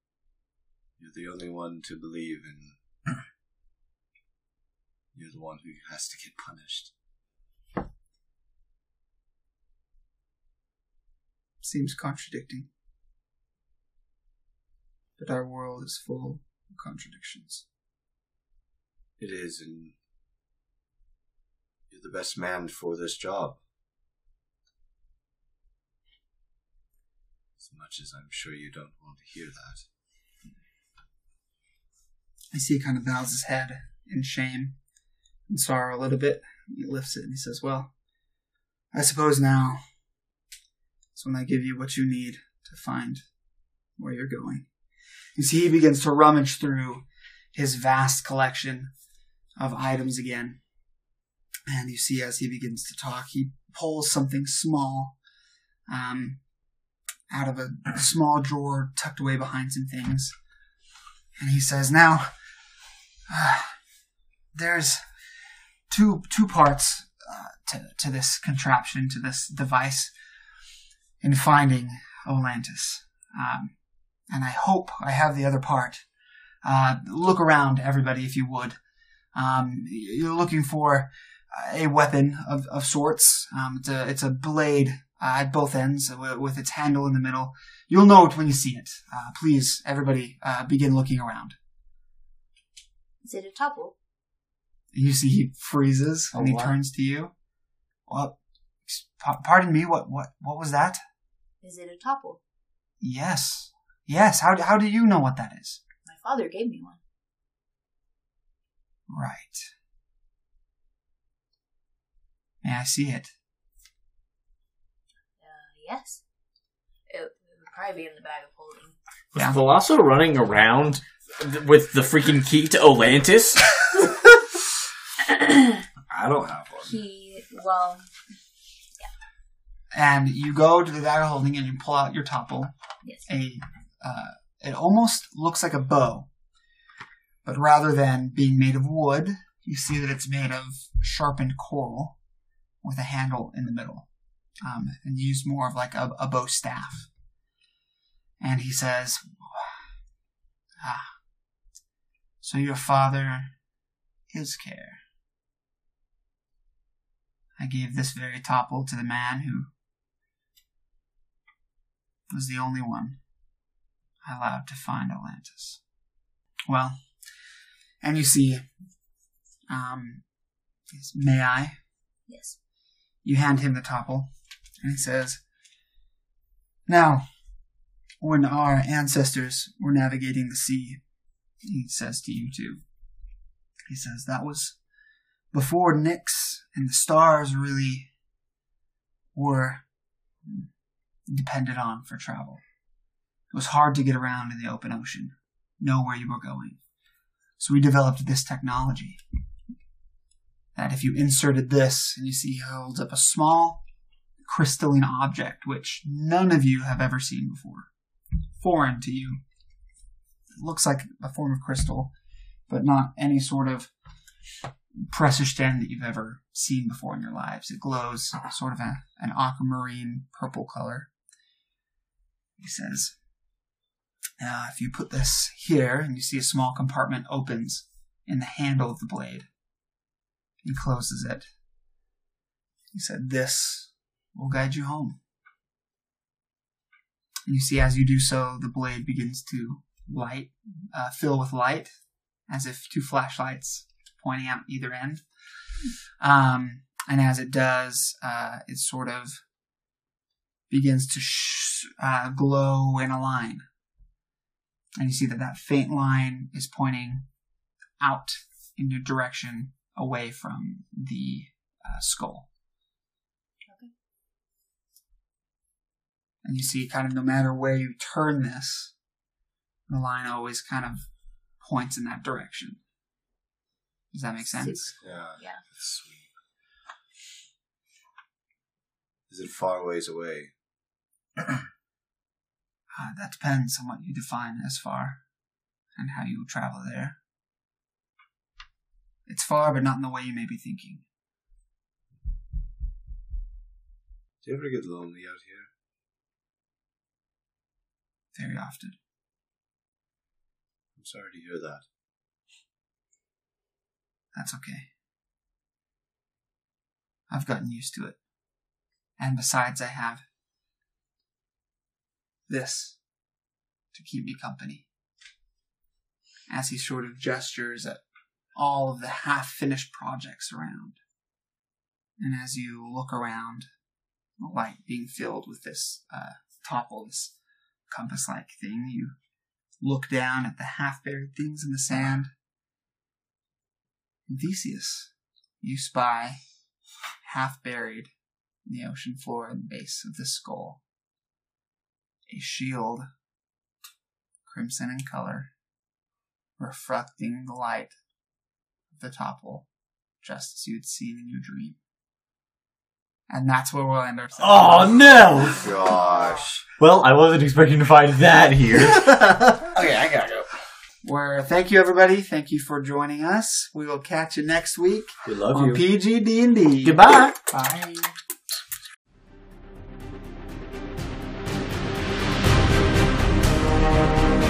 You're the only one to believe in. You're the one who has to get punished. Seems contradicting. But our world is full of contradictions. It is, and you're the best man for this job. As much as I'm sure you don't want to hear that. I see he kind of bows his head in shame and sorrow a little bit. He lifts it and he says, Well, I suppose now is when I give you what you need to find where you're going. You see, he begins to rummage through his vast collection of items again. And you see, as he begins to talk, he pulls something small um, out of a small drawer tucked away behind some things. And he says, Now, uh, there's two two parts uh, to to this contraption, to this device, in finding Atlantis. Um, and I hope I have the other part. Uh, look around, everybody, if you would. Um, you're looking for a weapon of, of sorts. Um, it's a it's a blade uh, at both ends with, with its handle in the middle. You'll know it when you see it. Uh, please, everybody, uh, begin looking around. Is it a topple? You see, he freezes and he turns to you. Well, pardon me. What what what was that? Is it a topple? Yes, yes. How do- how do you know what that is? My father gave me one. Right. May I see it? Uh, yes. It, it would probably be in the bag of holding. Was Yeah. Veloso running around with the freaking key to Atlantis? I don't have one. he, well, yeah. And you go to the bag of holding and you pull out your topple. yes. A uh, it almost looks like a bow, but rather than being made of wood, you see that it's made of sharpened coral with a handle in the middle, um, and used more of like a, a bow staff. And he says, "Ah, so your father, his Kair." I gave this very topple to the man who was the only one allowed to find Atlantis. Well, and you see, um, may I? Yes. You hand him the topple, and he says, Now, when our ancestors were navigating the sea, he says to you too, he says that was before Nyx and the stars really were depended on for travel. It was hard to get around in the open ocean, know where you were going. So we developed this technology. That if you inserted this, and you see he holds up a small crystalline object which none of you have ever seen before, foreign to you. It looks like a form of crystal, but not any sort of precious gem that you've ever seen before in your lives. It glows sort of a, an aquamarine purple color. He says, uh, if you put this here and you see a small compartment opens in the handle of the blade, and closes it. He said, This will guide you home. And you see, as you do so, the blade begins to light, uh, fill with light, as if two flashlights pointing out either end. Um, and as it does, uh, it sort of begins to sh- uh, glow in a line. And you see that that faint line is pointing out in a direction away from the uh, skull. And you see, kind of no matter where you turn this, the line always kind of points in that direction. Does that make sense? Yeah. Yeah. That's sweet. Is it far ways away? Uh, that depends on what you define as far and how you travel there. It's far, but not in the way you may be thinking. Do you ever get lonely out here? Very often. I'm sorry to hear that. That's okay. I've gotten used to it. And besides, I have this to keep me company. As he sort of gestures at all of the half finished projects around. And as you look around, the light being filled with this uh, topple, this compass like thing, you look down at the half buried things in the sand. And Theseus, you spy, half buried in the ocean floor in the base of the skull, a shield, crimson in color, reflecting the light of the topple, just as you'd seen in your dream. And that's where we'll end our session. Oh no! Gosh. Well, I wasn't expecting to find that here. Okay, I gotta go. Where thank you everybody, thank you for joining us. We will catch you next week we love on you. PG and D. Goodbye. Bye.